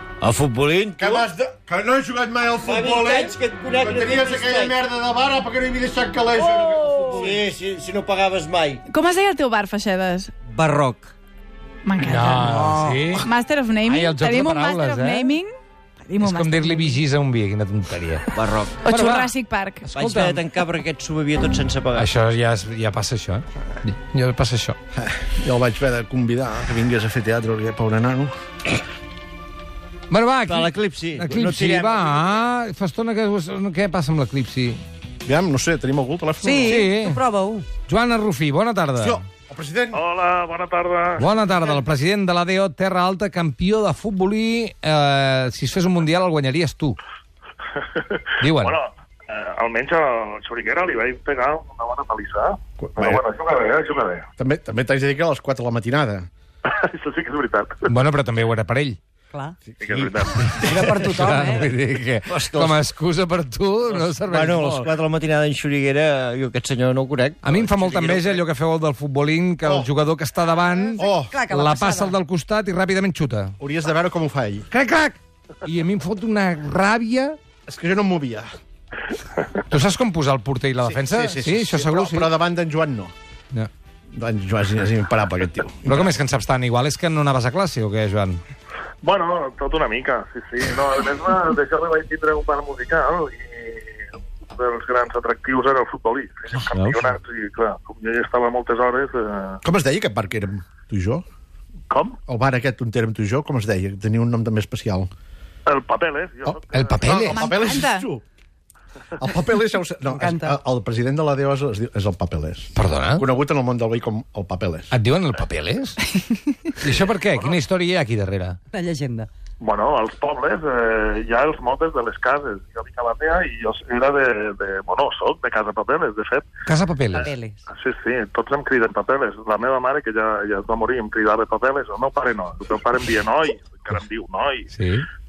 Al futbolí... Que, vas de... que no he jugat mai al futbol, eh? que et conec, Quan tenies aquella merda de vara perquè no hi havia deixat calés. Sí, sí, si no pagaves mai. Com es deia el teu bar, Feixedes? Barroc. No, M'encanta. sí. Master of Naming. Ai, el joc de Tenim un paraules, Master of eh? Naming. Tenim un És com Master dir-li vigis a un vi, quina tonteria. Barroc. O Bueno, va. Jurassic Park. Vaig haver de tancar perquè aquest s'ho bevia tot sense pagar. Això ja, es- ja passa això, eh? Ja passa això. Jo el vaig haver de convidar que vingués a fer teatre, perquè, pobre nano. Bueno, va, A aquí... l'eclipsi. Eclipsi, tirem. va, fa estona que... Què passa amb l'eclipsi? Aviam, no sé, tenim algú al telèfon? Sí, Sí. tu prova-ho. Joana Rufí, bona tarda. Hòstia, el president... Hola, bona tarda. Bona tarda, el president de l'ADO Terra Alta, campió de futbolí. Eh, si es fes un mundial el guanyaries tu. Diuen. Bueno, eh, almenys al Xoriquera li vaig pegar una bona eh? palissa. Cu- Però bueno, juga bé, eh? juga bé. També, també t'haig de dir que a les 4 de la matinada. Això sí que és veritat. Bueno, però també ho era per ell. Clar. Sí que és veritat. Era per tothom, Clar, eh? vull dir que, com a excusa per tu no serveix Bueno, a les molt. 4 de la matinada en Xuriguera, jo aquest senyor no el conec. A mi em fa molta enveja allò que feu el del futbolín, que el Oh. jugador que està davant Oh. Clar, que la la passada. passa al del costat i ràpidament xuta. Hauries de veure com ho fa ell. Crac, crac! I a mi em fot una ràbia... És que jo no em movia. Tu saps com posar el porter i la defensa? sí això segur, però, sí. Però davant d'en Joan no. Ja. D'en Joan és- és imparable, aquest tio. Però com és que en saps tant? Igual és que no anaves a classe o què, Joan? bueno, tot una mica, sí, sí. No, a més, eh, d'això li vaig tindre un part musical i un dels grans atractius era el futbolí. Fes campionats i, clar, com jo hi estava moltes hores... Eh... Com es deia aquest bar que érem tu i jo? Com? El bar aquest on érem tu i jo, com es deia? Tenia un nom també especial. El paper, eh? Jo, soc, eh, Oh, El paper? el Papeles M'encanta. és tu. El Papeles... ja ho sé- No, és, M'encanta. el president de la DOS es, diu- és el Papeles. Perdona? Conegut en el món del veí com el Papeles. Et diuen el papeles? I això per què? Quina història hi ha aquí darrere? Una llegenda. Bueno, als pobles eh, hi ha els mobles de les cases. Jo vinc a la meva i jo era de, de bueno, soc de Casa Papeles, de fet. Ah, Casa Papeles. Papeles. Sí, sí, tots em criden papeles. La meva mare, que ja, ja es va morir, em cridava papeles. El meu pare no. El meu pare em deia noi, que ara em diu noi. Sí.